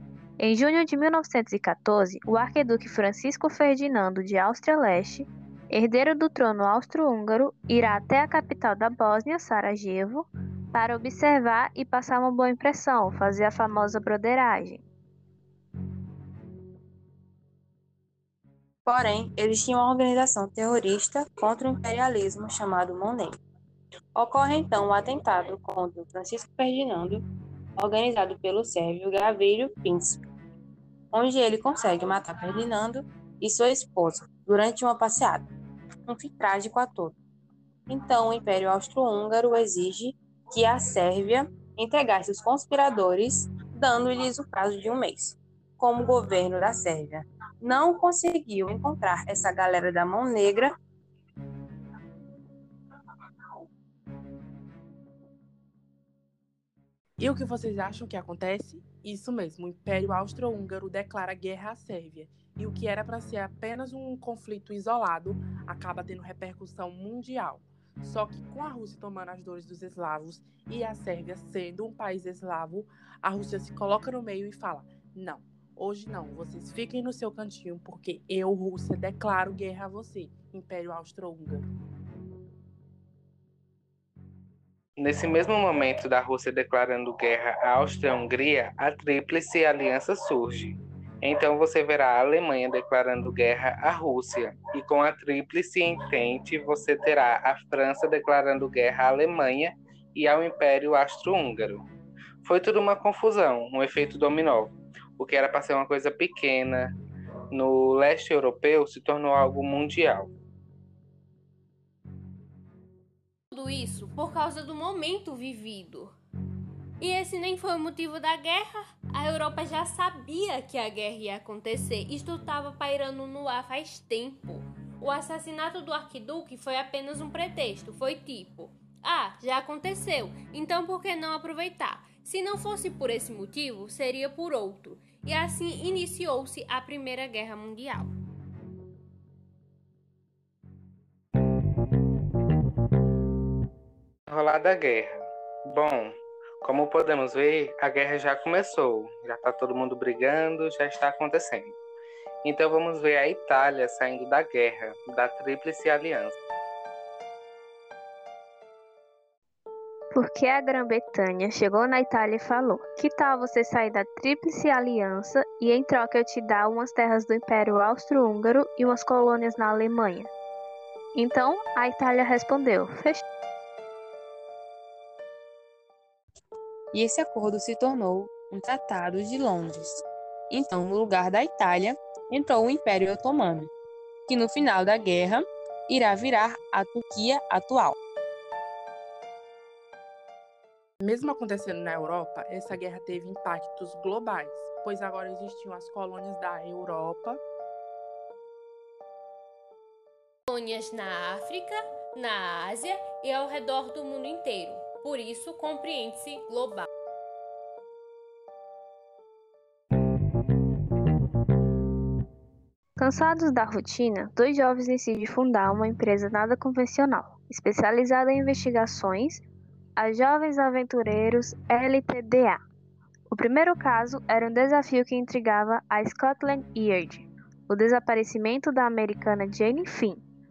Em junho de 1914, o arquiduque Francisco Ferdinando de Áustria-Leste, herdeiro do trono austro-húngaro, irá até a capital da Bósnia, Sarajevo, para observar e passar uma boa impressão, fazer a famosa broderagem. Porém, existia uma organização terrorista contra o imperialismo chamado MONEM. Ocorre então o um atentado contra Francisco Ferdinando, organizado pelo sérvio Gavírio Príncipe, onde ele consegue matar Ferdinando e sua esposa durante uma passeada. Um fim trágico a todos. Então, o Império Austro-Húngaro exige que a Sérvia entregasse os conspiradores, dando-lhes o prazo de um mês. Como o governo da Sérvia não conseguiu encontrar essa galera da mão negra, E o que vocês acham que acontece? Isso mesmo, o Império Austro-Húngaro declara guerra à Sérvia. E o que era para ser apenas um conflito isolado acaba tendo repercussão mundial. Só que com a Rússia tomando as dores dos eslavos e a Sérvia sendo um país eslavo, a Rússia se coloca no meio e fala: não, hoje não, vocês fiquem no seu cantinho, porque eu, Rússia, declaro guerra a você, Império Austro-Húngaro. Nesse mesmo momento da Rússia declarando guerra à Áustria-Hungria, a Tríplice Aliança surge. Então você verá a Alemanha declarando guerra à Rússia, e com a Tríplice Entente você terá a França declarando guerra à Alemanha e ao Império Austro-Húngaro. Foi tudo uma confusão, um efeito dominó. O que era para ser uma coisa pequena no leste europeu se tornou algo mundial. Tudo isso por causa do momento vivido. E esse nem foi o motivo da guerra. A Europa já sabia que a guerra ia acontecer. Isto estava pairando no ar faz tempo. O assassinato do arquiduque foi apenas um pretexto. Foi tipo: ah, já aconteceu, então por que não aproveitar? Se não fosse por esse motivo, seria por outro. E assim iniciou-se a Primeira Guerra Mundial. Rolar da guerra. Bom, como podemos ver, a guerra já começou, já está todo mundo brigando, já está acontecendo. Então vamos ver a Itália saindo da guerra, da Tríplice Aliança. Porque a Grã-Bretanha chegou na Itália e falou: Que tal você sair da Tríplice Aliança e em troca eu te dar umas terras do Império Austro-Húngaro e umas colônias na Alemanha? Então a Itália respondeu: Fechou. E esse acordo se tornou um Tratado de Londres. Então, no lugar da Itália, entrou o Império Otomano, que no final da guerra irá virar a Turquia atual. Mesmo acontecendo na Europa, essa guerra teve impactos globais, pois agora existiam as colônias da Europa, colônias na África, na Ásia e ao redor do mundo inteiro. Por isso, compreende-se global. Cansados da rotina, dois jovens decidem fundar uma empresa nada convencional, especializada em investigações, a Jovens Aventureiros LTDA. O primeiro caso era um desafio que intrigava a Scotland Yard, o desaparecimento da americana Jane Finn,